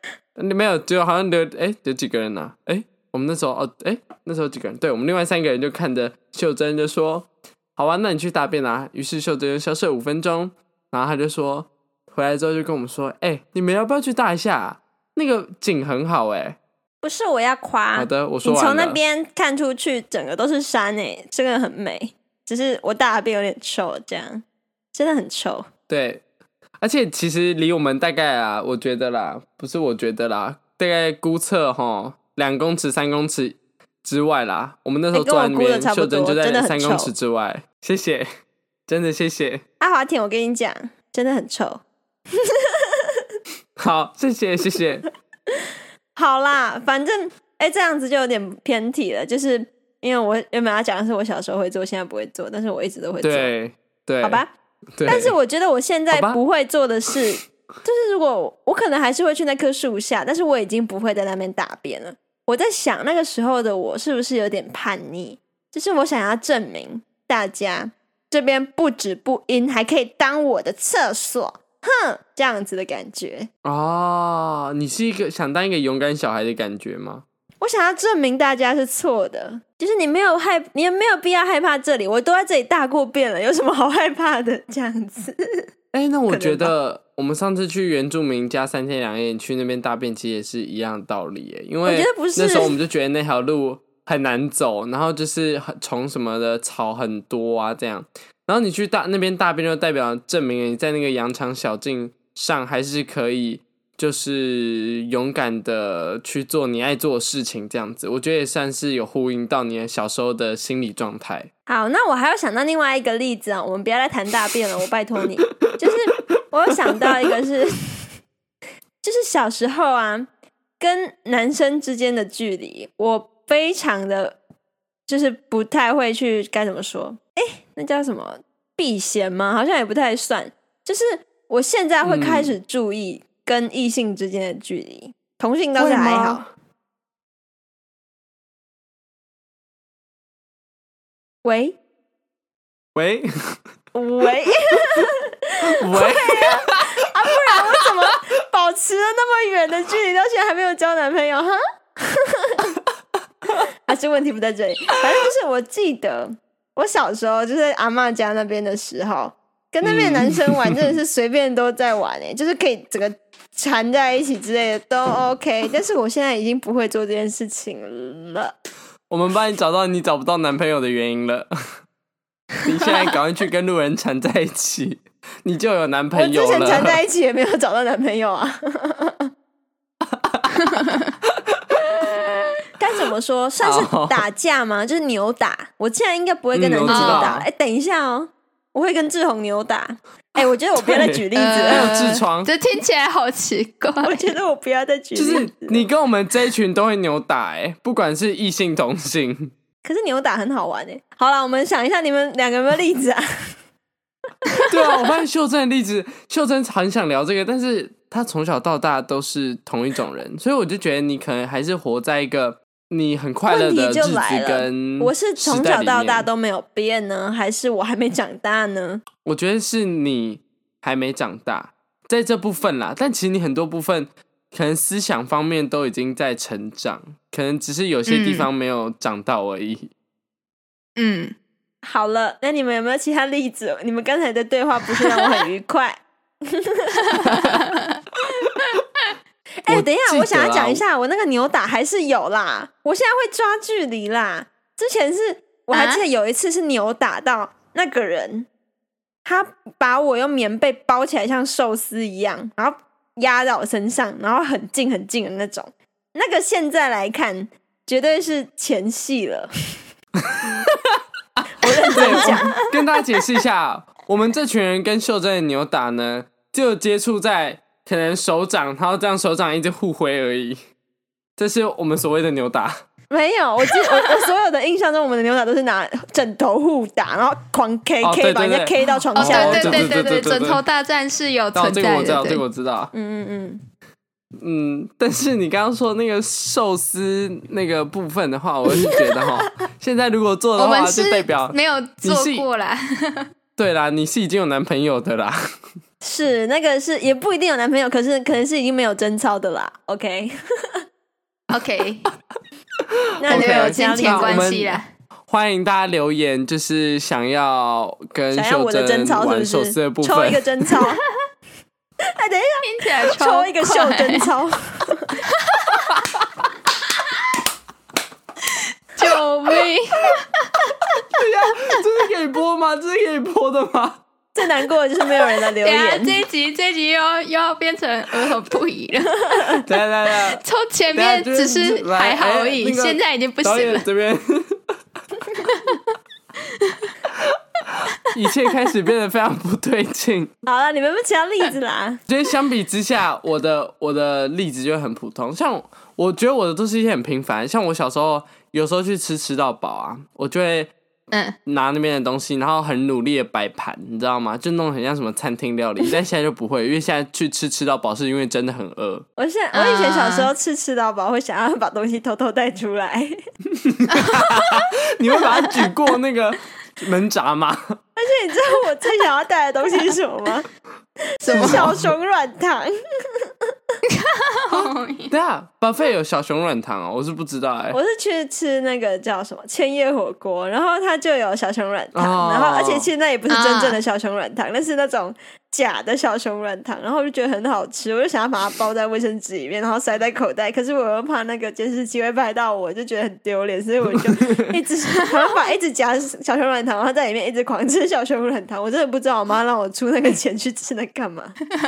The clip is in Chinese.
没有，只有好像留哎、有几个人呢、啊？哎、我们那时候哦，哎、那时候几个人？对，我们另外三个人就看着秀珍就说：“好啊，那你去大便啊。”于是秀珍就消失了五分钟，然后他就说回来之后就跟我们说：“哎、你们要不要去大一下、啊？那个景很好哎、不是我要夸，好的，我啊说你完了。从那边看出去，整个都是山诶、真的很美。只是我大便有点臭，这样真的很臭。对，而且其实离我们大概啊，我觉得啦，不是我觉得啦，大概估测哈两公尺、三公尺之外啦。我们那时候哎跟坐我在那估的边，差不秀珍多就在真的很三公臭尺之外。谢谢，真的谢谢。阿华田，我跟你讲，真的很臭。好，谢谢谢 谢。好啦，反正哎、这样子就有点偏题了。就是因为我原本要讲的是我小时候会做，现在不会做，但是我一直都会做，对对，好吧？对。但是我觉得我现在好吧不会做的 事，就是如果我可能还是会去那棵树下，但是我已经不会在那边大便了。我在想那个时候的我是不是有点叛逆？就是我想要证明大家这边不止不阴，还可以当我的厕所，哼，这样子的感觉。哦，你是一个想当一个勇敢小孩的感觉吗？我想要证明大家是错的，就是你没有害，你也没有必要害怕这里，我都在这里大过便了，有什么好害怕的？这样子，哎、那我可能觉得我们上次去原住民家三天两夜，你去那边大便其实也是一样的道理耶，因为觉得不是那时候我们就觉得那条路很难走，然后就是很虫什么的草很多啊这样，然后你去大那边大便就代表证明了你在那个羊肠小径上还是可以。就是勇敢的去做你爱做的事情，这样子，我觉得也算是有呼应到你小时候的心理状态。好，那我还要想到另外一个例子啊，我们不要再谈大便了，我拜托你。就是 我有想到一个是， 就是小时候啊，跟男生之间的距离，我非常的就是不太会去该怎么说，哎、那叫什么避嫌吗？好像也不太算。就是我现在会开始注意跟异性之间的距离，同性倒是还会好吗。喂喂 喂。 喂，啊，不然我怎么保持了那么远的距离，到现在还没有交男朋友？哈， 还是问题不在这里。反正就是我记得我小时候就是在阿嬷家那边的时候，跟那边的男生玩真的是随便都在玩诶、 就是可以整个缠在一起之类的都 OK。但是我现在已经不会做这件事情了。我们帮你找到你找不到男朋友的原因了。 你现在赶快去跟路人缠在一起，你就有男我朋之友前缠了。在一起也没有找到男朋友 啊。该怎么说？算是好打架吗？就是扭打。我现在应该不会跟男生嗯我扭知道打。哎、等一下哦，我会跟志宏扭打。哎、我觉得我不要再举例子了。 还有痔疮这听起来好奇怪。 我觉得我不要再举例 就子了。是你跟我们这一群都会扭打、欸，不管是异性同性， 可是扭打很好玩哎、好了，我们想一下你们两个有没有例子啊？对啊，我发现秀珍的例子，秀珍很想聊这个，但是她从小到大都是同一种人，所以我就觉得你可能还是活在一个你很 快乐问的题日就子来跟了，我是从时代小里到大面都没有变呢，还是我还没长大呢？我觉得是你还没长大，在这部分啦，但其实你很多部分可能思想方面都已经在成长，可能只是有些地方没有长到而已。嗯，好了，那你们有没有其他例子？你们刚才的对话不是让我很愉快。哎、 我等一记下，得我想要讲啊一下，我那个扭打还是有啦，我现在会抓距离啦。之前是我还记得有一次是扭打到那个人，他把我用棉被包起来，像寿司一样，然后压到我身上，然后很近很近的那种。那个现在来看，绝对是前戏了。我认真对讲，跟大家解释一下，我们这群人跟秀珍的扭打呢，就接触在可能手掌，然后这样手掌一直互挥而已，这是我们所谓的扭打。没有，我记我我所有的印象中，我们的扭打都是拿枕头互打，然后狂 K 哦 K 对把人家对对 K 到床哦，下。哦对对对对对对对对枕头大战是有到存这个在我知道，的，这个对，我知道。嗯嗯嗯，但是你刚刚说那个寿司那个部分的话，我是觉得哈，现在如果做的我话， 们就是代表没有做你是过啦。对啦，你是已经有男朋友的啦。嗯，是那个是也不一定有男朋友，可是可能是已经没有贞操的啦。OK， OK，那你 OK，们没有有其他金例那钱我子关吗？们系啦。欢迎大家留言，就是想要跟想要秀我的贞珍操玩是寿不司的部是？抽一 个分，贞操，哎，等一下，听起来抽一个秀贞操。救命！这是可以播吗？这是可以播的吗？ 最难过的就是没有人来留 等一下这言。一集这一集又要又要变成儿童不宜了。来来来，从前面等一下只就是是还好而已，来哎那个现在已经不导行演了。这 边，一切开始变得非常不对劲。好了，你们有没有其他例子啦？觉得相比之下，我的我的例子就很普通。像我觉得我的都是一些很平凡，像我小时候有时候去吃吃到饱啊，我就会嗯，拿那边的东西，然后很努力的摆盘，你知道吗？就弄得很像什么餐厅料理，但现在就不会，因为现在去吃吃到饱是因为真的很饿。 我现在我以前小时 啊候吃吃到饱，会想要把东西偷偷带出来，你会把它举过那个门闸吗？ 那你知道我最想要带的东西是什么吗？是小熊软糖。对啊，巴菲有小熊软糖哦，我是不知道哎、我是去吃那个叫什么千叶火锅，然后它就有小熊软糖，哦然后而且现在也不是真正的小熊软糖，那、是那种假的小熊软糖，然后我就觉得很好吃，我就想要把它包在卫生纸里面，然后塞在口袋。可是我又怕那个监视器会拍到我，就觉得很丢脸，所以我就一直想法一直夹小熊软糖，然后在里面一直狂吃小熊软糖。我真的不知道我妈让我出那个钱去吃那干嘛。